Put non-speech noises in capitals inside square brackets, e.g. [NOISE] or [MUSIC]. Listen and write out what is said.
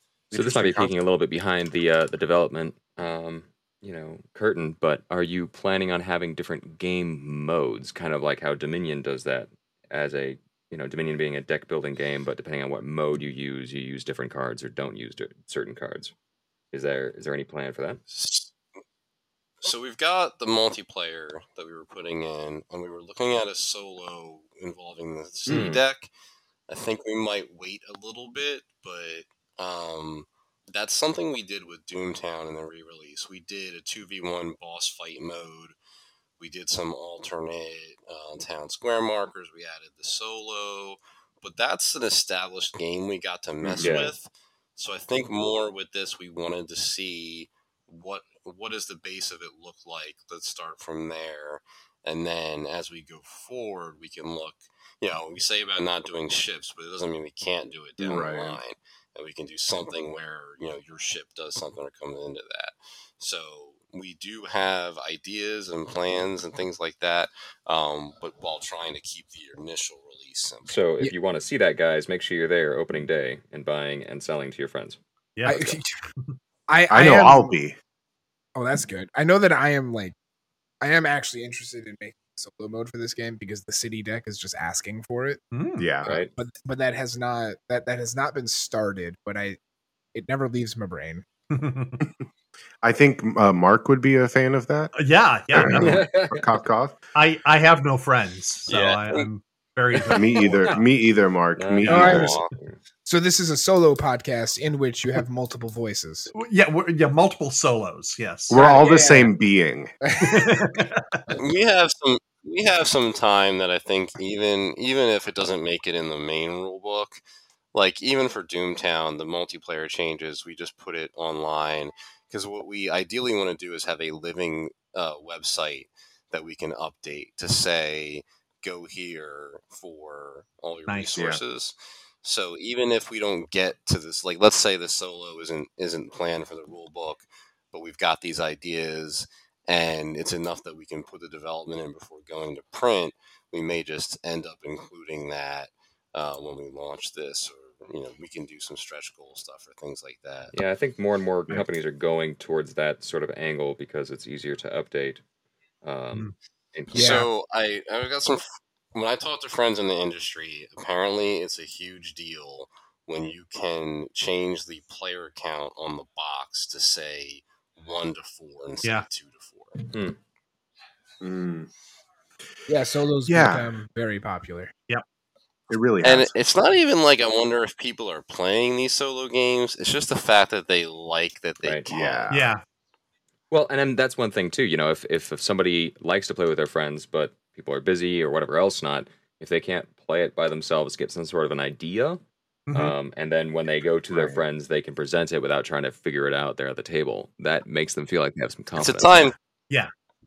So this might be peeking a little bit behind the uh, the development, um, you know, curtain. But are you planning on having different game modes, kind of like how Dominion does that, as a you know Dominion being a deck building game, but depending on what mode you use, you use different cards or don't use certain cards. Is there is there any plan for that? So we've got the multiplayer that we were putting in, and we were looking at a solo involving the city Hmm. deck. I think we might wait a little bit, but um, that's something we did with Doomtown in the re-release. We did a two v one boss fight mode. We did some alternate uh, town square markers. We added the solo, but that's an established game we got to mess Yeah. with. So I think more with this, we wanted to see what what does the base of it look like. Let's start from there, and then as we go forward, we can look. You know, we say about not doing ships, but it doesn't mean we can't do it down Right. the line. And we can do something where you know your ship does something or comes into that. So we do have ideas and plans and things like that, um, but while trying to keep the initial release simple. So if Yeah. you want to see that, guys, make sure you're there opening day and buying and selling to your friends. Yeah. [LAUGHS] I, I, I know am- I'll be. Oh, that's good. I know that I am like, I am actually interested in making solo mode for this game because the city deck is just asking for it. Hmm. Yeah. Right? But but that has not that that has not been started. But I, it never leaves my brain. [LAUGHS] I think uh, Mark would be a fan of that. yeah, yeah. no, [LAUGHS] cough, cough. I I have no friends, so Yeah. I, I'm very [LAUGHS] Me either. Me either, Mark. No, Me no, No, either. understand. So this is a solo podcast in which you have multiple voices. Yeah, we're, yeah, multiple solos. Yes. We're all Yeah. the same being. [LAUGHS] we have some we have some time that I think even even if it doesn't make it in the main rule book, like even for Doomtown, the multiplayer changes, we just put it online because what we ideally want to do is have a living uh, website that we can update to say go here for all your Nice, yeah. resources. So even if we don't get to this, like let's say the solo isn't isn't planned for the rule book, but we've got these ideas and it's enough that we can put the development in before going to print, we may just end up including that uh, when we launch this, or you know, we can do some stretch goal stuff or things like that. Yeah, I think more and more companies are going towards that sort of angle because it's easier to update. Um, and Yeah. So I I got some when I talk to friends in the industry, apparently it's a huge deal when you can change the player count on the box to say one to four instead Yeah. of two to four. Mm, Yeah, solos Yeah. become very popular. Yep. It really And it's not even like I wonder if people are playing these solo games. It's just the fact that they like that they Right. can. Yeah. Yeah. Well, and then that's one thing too. You know, if, if if somebody likes to play with their friends, but people are busy or whatever else not, if they can't play it by themselves, get some sort of an idea, Mhm. um, and then when they go to their Right. friends, they can present it without trying to figure it out there at the table. That makes them feel like they have some confidence. It's a time. Yeah.